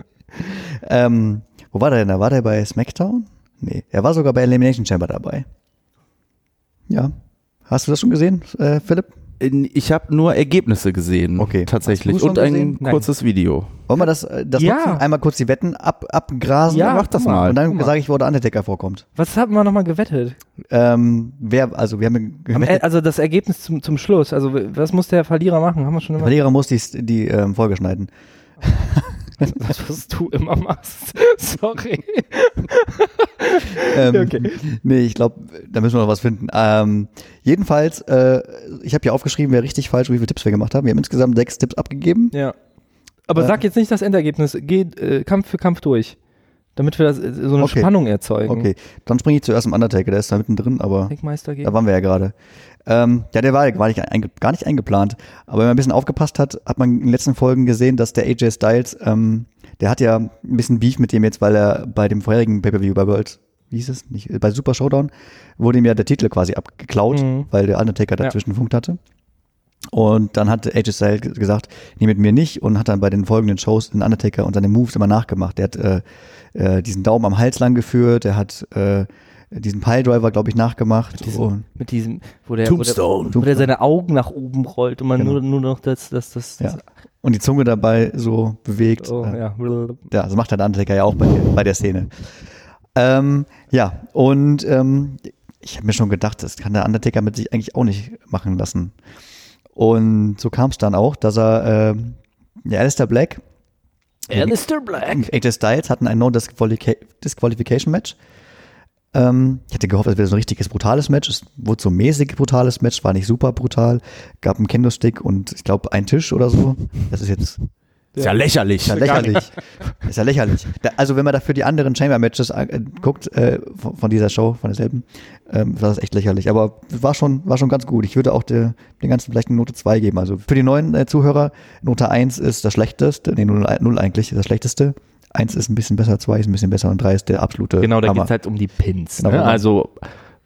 ähm, wo war der denn da? War der bei SmackDown? Nee, er war sogar bei Elimination Chamber dabei. Ja. Hast du das schon gesehen, äh, Philipp? In- Ich habe nur Ergebnisse gesehen. Okay. Tatsächlich. Hast du Und schon ein gesehen? Nein. kurzes Video. Wollen wir das, äh, das Ja. trotzdem einmal kurz die Wetten ab, abgrasen? Ja, mach das guck mal. Und dann guck mal. sage ich, wo der Undertaker vorkommt. Was haben wir nochmal gewettet? Ähm, wer, also wir haben Am E- gewettet, Also das Ergebnis zum, zum Schluss. Also w- was muss der Verlierer machen? Haben wir schon der immer. Verlierer muss die, die ähm, Folge schneiden. Das, was du immer machst. Sorry. Ähm, Okay. Nee, ich glaube, da müssen wir noch was finden. Ähm, jedenfalls, äh, ich habe hier aufgeschrieben, wer richtig, falsch und wie viele Tipps wir gemacht haben. Wir haben insgesamt sechs Tipps abgegeben. Ja. Aber Äh. sag jetzt nicht das Endergebnis. Geh äh, Kampf für Kampf durch. Damit wir das, äh, so eine Okay. Spannung erzeugen. Okay, dann springe ich zuerst im Undertaker, der ist da mittendrin, aber Denkmeister da gegen. waren wir ja gerade. Ähm, ja, der war, war nicht, einge, gar nicht eingeplant, aber wenn man ein bisschen aufgepasst hat, hat man in den letzten Folgen gesehen, dass der AJ Styles, ähm, der hat ja ein bisschen Beef mit dem jetzt, weil er bei dem vorherigen Pay-Per-View bei World, wie hieß es, nicht, bei Super Showdown, wurde ihm ja der Titel quasi abgeklaut, Mhm. weil der Undertaker Ja. dazwischen funkt hatte. Und dann hat AJ Styles g- gesagt, nee, mit mir nicht und hat dann bei den folgenden Shows den Undertaker und seine Moves immer nachgemacht. Der hat äh, äh, diesen Daumen am Hals lang geführt, der hat äh, diesen Piledriver, glaube ich, nachgemacht. Und- Mit diesem, wo der, Tombstone. Wo der, wo der seine Augen nach oben rollt und man Genau. nur, nur noch das, das, das, Ja. das Also, Und die Zunge dabei so bewegt. oh, Äh, ja. ja, das macht der Undertaker ja auch bei, bei der Szene. Ähm, ja, und ähm, ich habe mir schon gedacht, das kann der Undertaker mit sich eigentlich auch nicht machen lassen. Und so kam es dann auch, dass er, ähm, ja, Alistair Black Alistair Black. und AJ Styles hatten ein No-Disqualification-Match. Ähm, ich hatte gehofft, es wäre so ein richtiges brutales Match. Es wurde so ein mäßig brutales Match, war nicht super brutal. Gab einen Kendo-Stick und ich glaube einen Tisch oder so. Das ist jetzt Ist ja lächerlich. ist ja lächerlich. Ist ja lächerlich. Da, also wenn man dafür die anderen Chamber-Matches äh, guckt, äh, von, von dieser Show, von derselben, ähm, war das echt lächerlich. Aber war schon, war schon ganz gut. Ich würde auch de, den ganzen vielleicht eine Note 2 geben. Also für die neuen äh, Zuhörer, Note 1 ist das Schlechteste, nee, 0, eigentlich ist das Schlechteste. 1 ist ein bisschen besser, 2 ist ein bisschen besser und 3 ist der absolute Genau, da Hammer. geht es halt um die Pins. Äh, Genau, ne? genau. Also